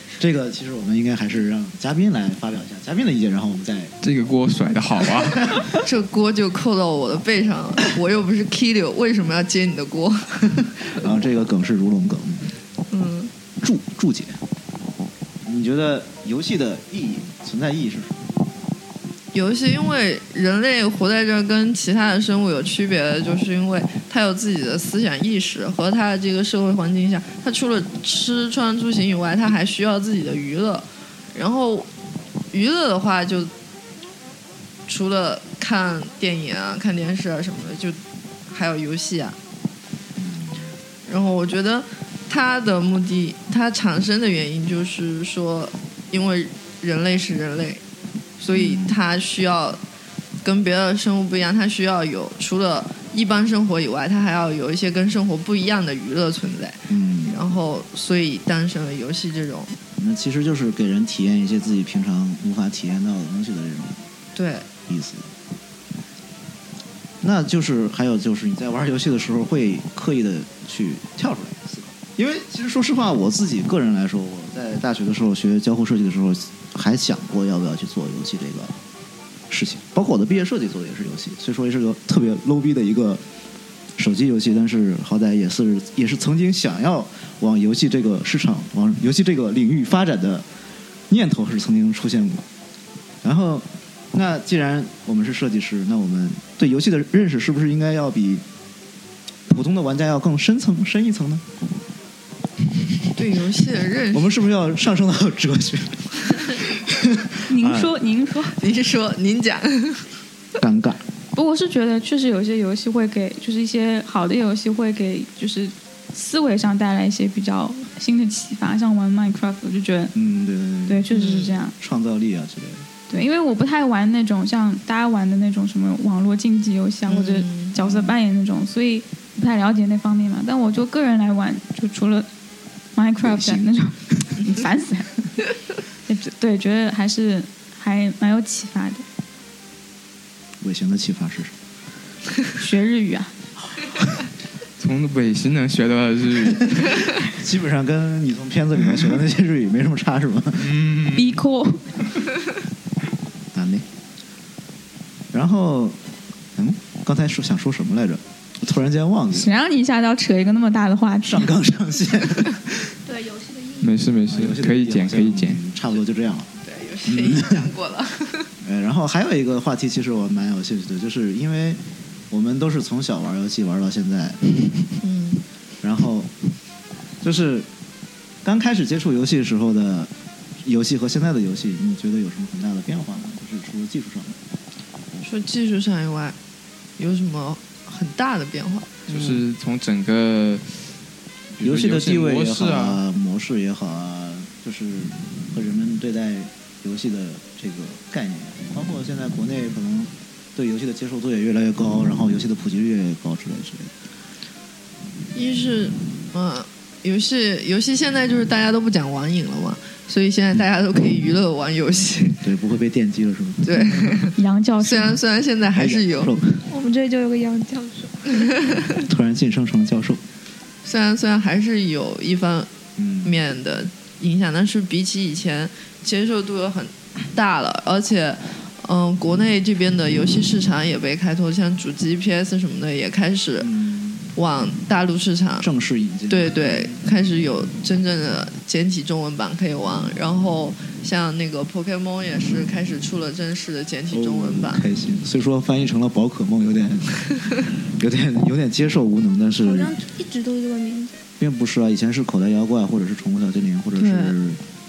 这个其实我们应该还是让嘉宾来发表一下嘉宾的意见，然后我们再这个锅甩的好啊！这锅就扣到我的背上了，我又不是 Kilio，为什么要接你的锅？然后啊这个梗是如龙梗，嗯，注注解。你觉得游戏的意义存在意义是什么？游戏因为人类活在这儿跟其他的生物有区别的，就是因为它有自己的思想意识和它的这个社会环境下，它除了吃穿住行以外，它还需要自己的娱乐。然后娱乐的话就，除了看电影啊、看电视啊什么的，就还有游戏啊。然后我觉得它的目的，它产生的原因就是说，因为人类是人类，所以它需要跟别的生物不一样，它需要有除了一般生活以外，它还要有一些跟生活不一样的娱乐存在。嗯，然后，所以诞生了游戏这种。那其实就是给人体验一些自己平常无法体验到的东西的这种对，意思。那就是还有就是你在玩游戏的时候会刻意的去跳出来思考，因为其实说实话，我自己个人来说，我在大学的时候学交互设计的时候，还想过要不要去做游戏这个事情，包括我的毕业设计做的也是游戏，虽说也是个特别 low 逼的一个手机游戏，但是好歹也是也是曾经想要往游戏这个市场、往游戏这个领域发展的念头是曾经出现过。然后，那既然我们是设计师，那我们对游戏的认识是不是应该要比普通的玩家要更深层、深一层呢？对游戏的认识。我们是不是要上升到哲学？您说，您说。您是说您讲？尴尬，不过我是觉得，确实有些游戏会给，就是一些好的游戏会给，就是思维上带来一些比较新的启发。像玩 Minecraft，我就觉得，嗯，对对对，对，确实是这样。创造力啊之类的，对，因为我不太玩那种像大家玩的那种什么网络竞技游戏啊，嗯或者角色扮演那种，所以不太了解那方面嘛。但我就个人来玩，就除了 Minecraft 啊那种，烦死了。也觉对，觉得还是还蛮有启发的。尾行的启发是什么？学日语啊，从尾行能学到的日语，基本上跟你从片子里面学的那些日语没什么差，是吗？嗯，逼扣。难呢。然后，嗯，刚才说想说什么来着？我突然间忘记谁了。让你一下子要扯一个那么大的话题上？纲上 线，对游戏的意义。没事 没事游戏，的可理以解剪好可像以剪。嗯差不多就这样了。对，游戏已经讲过了。呃，然后还有一个话题，其实我蛮有兴趣的，就是因为我们都是从小玩游戏玩到现在，嗯 然后就是刚开始接触游戏时候的游戏和现在的游戏，你觉得有什么很大的变化吗？就是除了技术上的，除了技术上以外，有什么很大的变化？就是从整个比如游戏的地位模也式好啊，啊，模式也好啊，就是和人们对待游戏的这个概念，包括现在国内可能对游戏的接受度也越来越高，然后游戏的普及率也越来越高之类之类的。一是，嗯、游戏游戏现在就是大家都不讲网瘾了嘛，所以现在大家都可以娱乐玩游戏。对，不会被电击了是吗？对，杨教授虽，然虽然现在还哎是有，我们这里就有个杨教授，突然晋升成了教授。虽然虽然还是有一方嗯，面的影响，但是比起以前接受度有很大了，而且。嗯，国内这边的游戏市场也被开拓，像主机、PS 什么的也开始往大陆市场正式引进。对对，开始有真正的简体中文版可以玩，然后像那个 Pokemon 也是开始出了正式的简体中文版哦。开心。虽说翻译成了宝可梦，有点 有点有点接受无能，但好是像一直都是这个名字。并不是啊。以前是口袋妖怪，或者是宠物小精灵，或者是对